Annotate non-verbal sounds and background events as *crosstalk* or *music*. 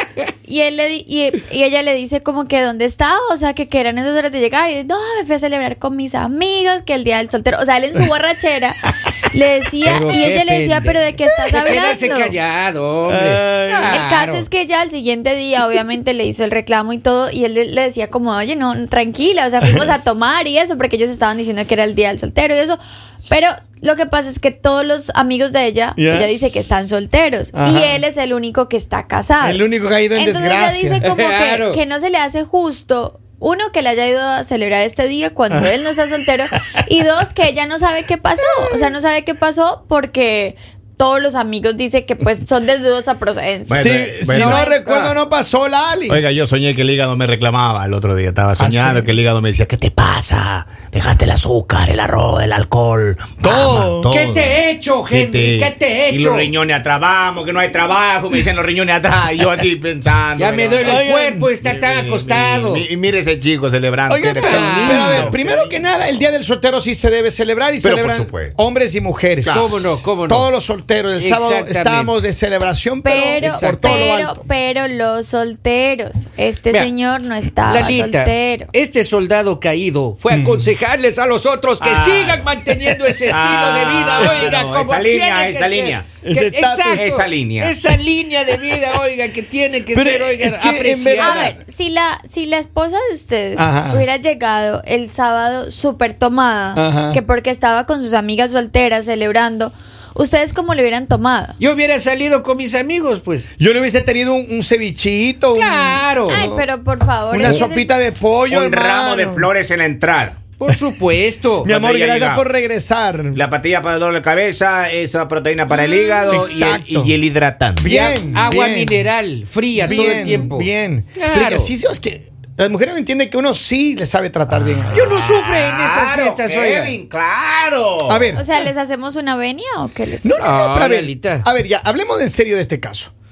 Y, él le *laughs* di- y, y ella le dice como que dónde estaba, o sea, que, que eran esas horas de llegar. Y dice, no, me fui a celebrar con mis amigos, que el día del soltero. O sea, él en su borrachera le decía, Pero y qué ella le decía, pendejo. pero ¿de qué estás Se hablando? quédase callado, hombre. El caso es que ya al siguiente día, obviamente, le hizo el reclamo y todo, y él le, le decía como, oye, no, tranquila, o sea, *laughs* fuimos a tomar y eso, porque ellos estaban diciendo que era el día del soltero y eso. Pero lo que pasa es que todos los amigos de ella, Ya. ella dice que están solteros, y Ajá. él es el único que está casado. El único que ha ido en Entonces desgracia. ella dice como que- Claro. que, no se le hace justo. Uno, que le haya ido a celebrar este día cuando Ah. él no está soltero. Y dos, que ella no sabe qué pasó. O sea, no sabe qué pasó porque todos los amigos dicen que pues son de dudosa procedencia. Bueno, Sí, eh, si bueno. no recuerdo, no pasó Lali. Oiga, yo soñé que el hígado me reclamaba el otro día. Ah, Estaba soñando sí? que el hígado me decía, ¿qué te pasa? Dejaste el azúcar, el arroz, el alcohol. Todo. mama, ¿Qué te he hecho, Henry? ¿Qué te he Y hecho? los riñones atrás, vamos, que no hay trabajo. Me dicen los riñones atrás. Y yo así pensando. *laughs* Ya me doy duele el cuerpo está tan acostado. Y mire ese chico celebrando. Oiga, pero, Mire, qué lindo. pero a ver, primero que nada, el Día del Soltero sí se debe celebrar y Pero por celebran supuesto. hombres y mujeres. Claro. Cómo no, cómo no. Todos los solteros. El sábado Exactamente. estábamos de celebración, pero, pero, por todo lo pero, alto. pero los solteros. Este Mira, señor no estaba Lalita, soltero. este soldado caído fue a aconsejarles a los otros que Mm. Ah. sigan manteniendo ese estilo de *laughs* vida, Ah, oiga, no, como esa tiene línea, que esa ser. línea. Que- Ese estatus. exacto, Esa línea. Esa línea de vida, oiga, que tiene que Pero ser, oiga, es que en apreciada. A ver, si la, si la esposa de ustedes Eh, Ajá. hubiera llegado el sábado súper tomada, Ajá. que porque estaba con sus amigas solteras celebrando, ¿ustedes cómo le hubieran tomado? Yo hubiera salido con mis amigos, pues. Yo le hubiese tenido un, un cevichito, un- Claro. Oh. Ay, pero por favor. una es que- sopita de pollo, Un ramo de hermano. flores en la entrada. Por supuesto. Mi amor, Cuando ella gracias llegaba. por regresar. La patilla para el dolor de cabeza, esa proteína para el hígado y el, Mm, Exacto. y el hidratante. Bien. Agua bien. mineral, fría todo el tiempo. Bien. Claro. Pero que sí, sí, es que las mujeres no entienden que uno sí le sabe tratar bien. a ellas. Yo no sufre en esas Claro, fiestas, oiga. Kevin, claro. A ver. O sea, ¿les hacemos una venia o qué les No, no, no, Ah, pero a ver, Lalita. a ver, ya, hablemos en serio de este caso.